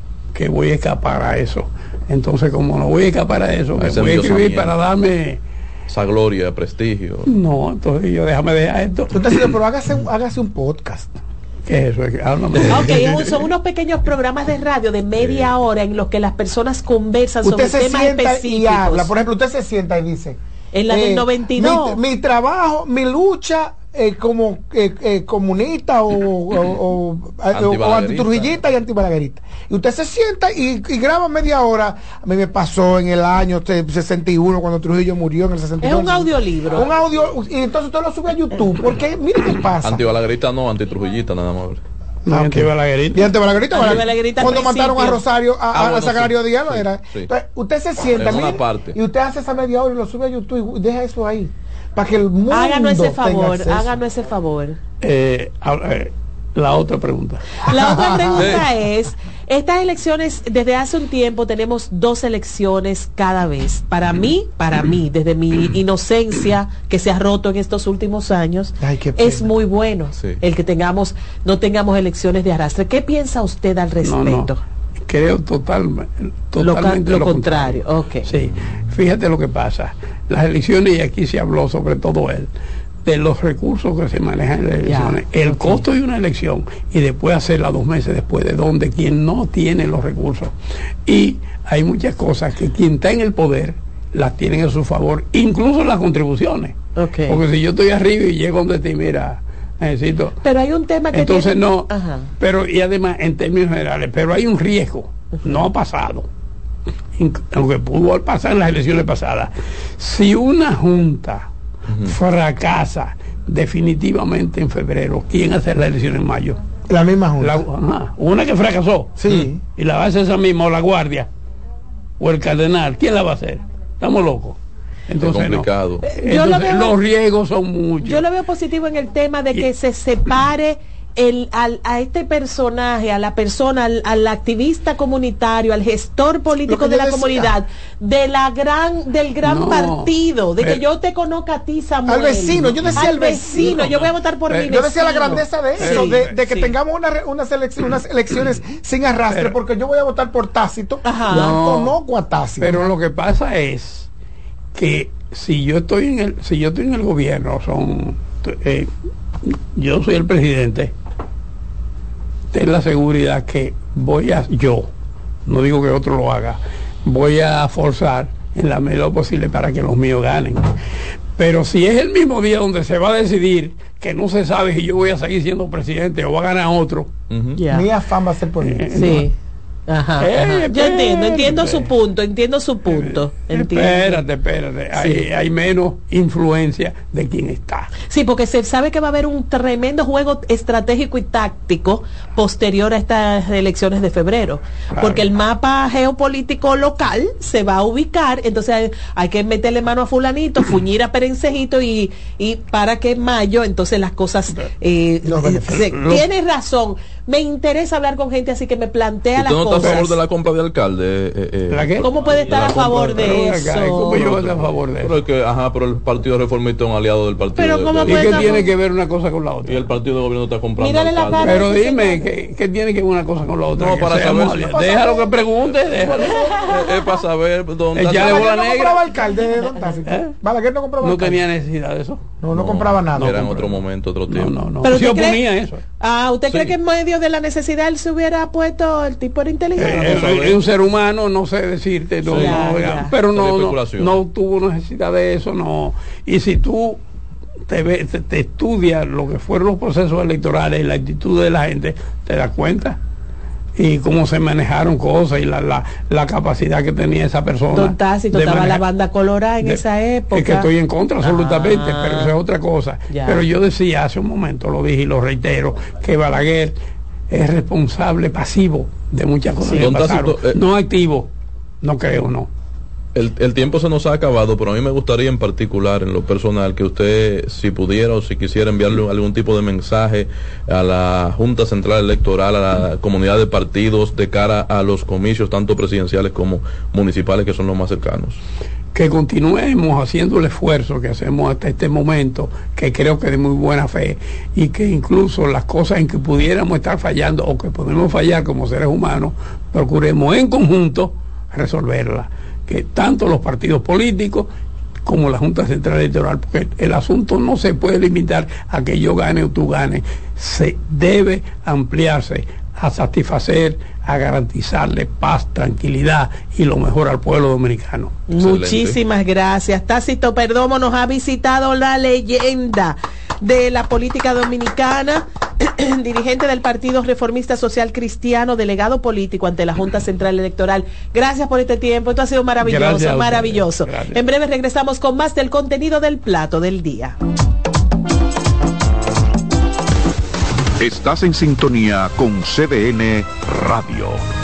que voy a escapar a eso. Entonces, como no voy a escapar a eso, me voy a escribir para darme... Esa gloria, prestigio. No, entonces yo déjame dejar esto. Diciendo, pero hágase, un- hágase un podcast. ¿Qué es eso? Háblame. Ok, son unos pequeños programas de radio de media hora en los que las personas conversan Usted sobre se temas sienta y específicos. habla. Por ejemplo, usted se sienta y dice. En la del 92. Mi, mi trabajo, mi lucha eh, como eh, eh, comunista o, o, o, antitrujillista y antibalaguerista. Y usted se sienta y, y graba media hora. A mí me pasó en el año este, 61 cuando Trujillo murió en el 62. Es un audiolibro. Un audio. Y entonces usted lo sube a YouTube. Porque mire qué pasa. Antibalaguerista no, antitrujillista nada más. No, antibalaguerista. Y antibalaguerita, Antibalaguerita al cuando mataron a. Rosario, a, Ah, a, bueno, a Sagrario sí, Díaz, sí, era. sí. Entonces, usted se sienta mire, parte. y usted hace esa media hora y lo sube a YouTube y deja eso ahí. Para que el mundo Háganos ese favor, háganos ese favor. Eh, eh, La otra pregunta. La otra pregunta es, estas elecciones, desde hace un tiempo tenemos dos elecciones cada vez. Para mí, para mí, desde mi inocencia que se ha roto en estos últimos años, Ay, es muy bueno Sí. el que tengamos, no tengamos elecciones de arrastre. ¿Qué piensa usted al respecto? no. Creo total, Lo, totalmente lo contrario. Ok. Sí, fíjate lo que pasa. Las elecciones, y aquí se habló sobre todo él, de los recursos que se manejan en las elecciones, el costo de una elección y después hacerla dos meses después, de donde quien no tiene los recursos. Y hay muchas cosas que quien está en el poder las tienen a su favor, incluso las contribuciones. Ok. Porque si yo estoy arriba y llego donde ti, mira, necesito. Pero hay un tema que Entonces tiene- no, Ajá. pero y además en términos generales, pero hay un riesgo, no ha pasado, aunque pudo pasar en las elecciones pasadas. Si una junta fracasa definitivamente en febrero, ¿quién hace la elección en mayo? La misma junta. La- ajá, una que fracasó. Sí. Y la va a hacer esa misma, o la guardia, o el cardenal, ¿quién la va a hacer? Estamos locos. Entonces, no. lo Entonces, veo- los riesgos son muchos. Yo lo veo positivo en el tema de que se separe el, al- a este personaje, a la persona, al, al activista comunitario, al gestor político de la decía. comunidad, de la gran, del gran No, partido, de que pero- yo te conozca a ti, Samuel. Al vecino, yo decía al vecino. yo voy a votar por Pero mi Yo decía la vecino. grandeza de Sí, eso, de, de que sí. tengamos una re- unas, elecciones, unas elecciones sin arrastre, Pero- porque yo voy a votar por Tácito. Ajá. No No. conozco a Tácito. Pero lo que pasa es que si yo estoy en el, si yo estoy en el gobierno, son eh, yo soy el presidente, ten la seguridad que voy a yo, no digo que otro lo haga, voy a forzar en la medida posible para que los míos ganen. Pero si es el mismo día donde se va a decidir que no se sabe si yo voy a seguir siendo presidente o va a ganar otro. Mi afán va a ser por mí. Sí. Ajá, Eh, ajá. Yo entiendo, entiendo su punto, entiendo su punto. Entiendo. espérate, espérate, hay, hay menos influencia de quien está. Sí, porque se sabe que va a haber un tremendo juego estratégico y táctico posterior a estas elecciones de febrero, Claro. porque el mapa geopolítico local se va a ubicar, entonces hay, hay que meterle mano a fulanito, fuñir a perencejito y, y para que en mayo entonces las cosas... eh, eh, Tienes razón, me interesa hablar con gente así que me plantea ¿Usted las no está a favor de la compra de alcalde? Eh, eh, ¿La qué? ¿Cómo puede estar la a favor de eso? acá, ¿Cómo yo voy a estar a favor de Pero eso? es que, ajá, pero el Partido Reformista es un aliado del partido. Pero de- ¿cómo de- ¿Y qué estar tiene que ver una cosa con la y otra? el partido de gobierno está comprando Mírale la cara. Pero dime. ¿qué, qué tiene que ver una cosa con la otra? No, para saber-. Déjalo que pregunte, déjalo. Eh, es para saber dónde está- le no negra. alcalde de. ¿Eh? No compraba No tenía necesidad de eso. No, no compraba nada. Era en otro momento, otro tiempo. no, no. Pero Se ¿usted cree- oponía a eso. Ah, ¿usted cree que en medio de la necesidad él se hubiera puesto el tipo de inteligente? Eh, eh, es un ser humano, no sé decirte, no, Sí. no, Ya, oiga, ya. pero no, no, tuvo necesidad de eso, no. Y si tú te, ve- te, te estudias lo que fueron los procesos electorales y la actitud de la gente, te das cuenta. Y cómo se manejaron cosas y la, la, la capacidad que tenía esa persona. Don Tácito de estaba la banda colorada en de- esa época. Es que estoy en contra absolutamente, Ah. pero eso es otra cosa. Ya. Pero yo decía hace un momento, lo dije y lo reitero, que Balaguer es responsable pasivo de muchas cosas Sí. que Don pasaron. Tácito, eh, no activo, no creo, no. El, el tiempo se nos ha acabado, pero a mí me gustaría en particular, en lo personal, que usted, si pudiera o si quisiera enviarle algún tipo de mensaje a la Junta Central Electoral, a la comunidad de partidos de cara a los comicios, tanto presidenciales como municipales, que son los más cercanos. Que continuemos haciendo el esfuerzo que hacemos hasta este momento, que creo que de muy buena fe, y que incluso las cosas en que pudiéramos estar fallando o que podemos fallar como seres humanos, procuremos en conjunto resolverlas. Que tanto los partidos políticos como la Junta Central Electoral, porque el asunto no se puede limitar a que yo gane o tú ganes, se debe ampliarse a satisfacer, a garantizarle paz, tranquilidad y lo mejor al pueblo dominicano. Muchísimas gracias. Tácito Perdomo nos ha visitado la leyenda de la política dominicana, dirigente del Partido Reformista Social Cristiano, delegado político ante la Junta Central Electoral. Gracias por este tiempo. Esto ha sido maravilloso, Gracias maravilloso. Gracias. En breve regresamos con más del contenido del plato del día. Estás en sintonía con CDN Radio.